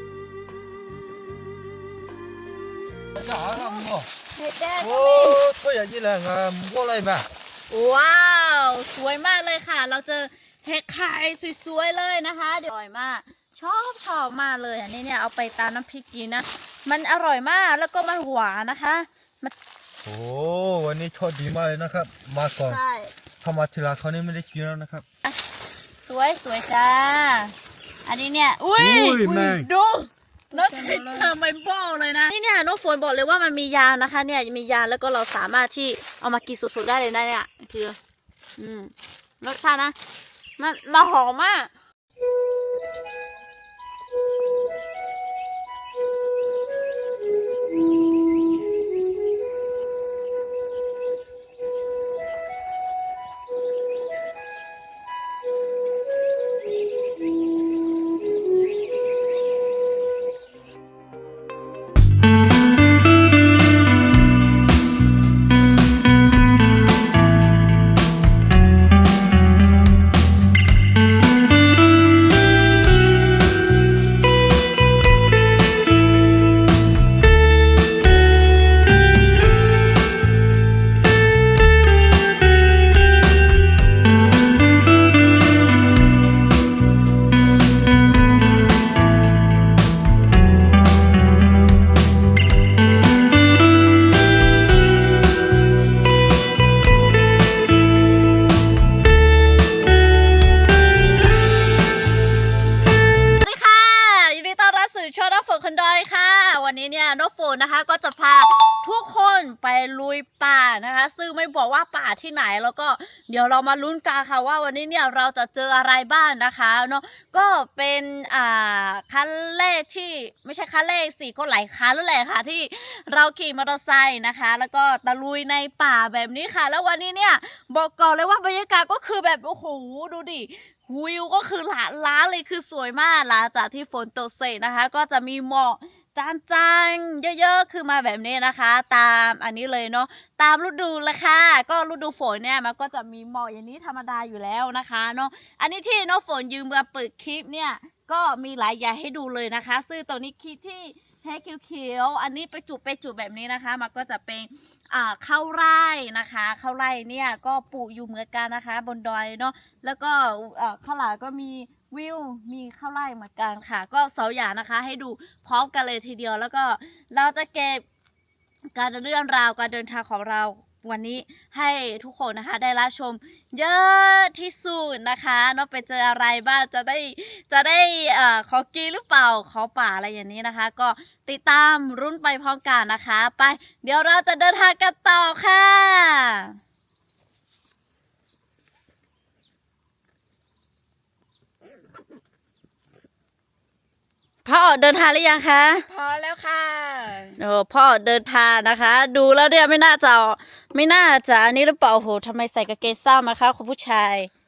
หนาครับผมโอ้ตัวใหญ่จีแรงอะบัวอะไรมาว้าว สวยมากเลยค่ะ เราเจอเห็ดไข่สวยๆเลยนะคะเดี๋ยวอร่อยมาก ชอบชอบมากเลยอันนี้เนี่ยเอาไปตามน้ำพริกกินนะ มันอร่อยมากแล้วก็มันหวานนะคะ มัน 오, วันนี้โชคดีมากเลยนะครับ มาก่อนใช่ถ้ามาทีหลังเขานี่ไม่ได้กินแล้วนะครับ สวยสวยจ้า อันนี้เนี่ย อุ้ยอุ้ยแม่ง ดูน้องใช้เจอไม่บอกเลยนะ นี่เนี่ยน้องฝนบอกเลยว่ามันมียานะคะ เนี่ยมียาแล้วก็เราสามารถที่เอามากินสดๆได้เลยนะเนี่ยคืออืมรสชาตินะมันมาหอมมาก ยวเรามาลุ้นกันค่ะว่าวันนี้เนี่ยเราจะเจออะไรบ้างนะคะเนาะก็เป็นอ่าคันแรกที่ไม่ใช่คันแรกสิก็หลายคันแล้วแหละค่ะ ที่เราขี่มอเตอร์ไซค์นะคะ แล้วก็ตะลุยในป่าแบบนี้ค่ะ แล้ววันนี้เนี่ยบอกก่อนเลยว่าบรรยากาศก็คือแบบโอ้โหดูดิวิวก็คือหลาล้าเลยคือสวยมากหลังจากที่ฝนตกเสร็จนะคะ ก็จะมีหมอก จางๆเยอะๆ คือมาแบบนี้นะคะ ตามอันนี้เลยเนาะตามฤดูลยค่ะ ก็ฤดูฝนเนี่ยมันก็จะมีหมอกอย่างนี้ธรรมดาอยู่แล้วนะคะเนาะอันนี้ที่น้องฝนยืมมาเปิดคลิปเนี่ยก็มีหลายอย่างให้ดูเลยนะคะ ซึ่งตรงนี้คลิปที่แห้เขียวๆ อันนี้ไปจุดไปจุดแบบนี้นะคะ มันก็จะเป็นอ่าข้าวไร่นะคะข้าวไร่เนี่ยก็ปลูกอยู่เหมือนกันนะคะ บนดอยเนาะแล้วก็อ่อข้างหลังก็มี วิวมีข้าวไร่เหมือนกันค่ะ ก็เสาอย่างนะคะ ให้ดูพร้อมกันเลยทีเดียวแล้วก็เราจะเก็บการเรื่องราวการเดินทางของเราวันนี้ให้ทุกคนนะคะได้รับชมเยอะที่สุดนะคะเนาะไปเจออะไรบ้างจะได้จะได้เอ่อขอกินหรือเปล่าขอป่าอะไรอย่างนี้นะคะ ก็ติดตามรุ่นไปพร้อมกันนะคะ ไป เดี๋ยวเราจะเดินทางกันต่อค่ะ พ่อเดินทางหรือยังคะ พอแล้วค่ะ โอ้พ่อเดินทางนะคะ ดูแล้วเนี่ยไม่น่าจะไม่น่าจะอันนี้หรือเปล่าโอ้โหทำไมใส่กางเกงซ้ำนะคะคุณผู้ชาย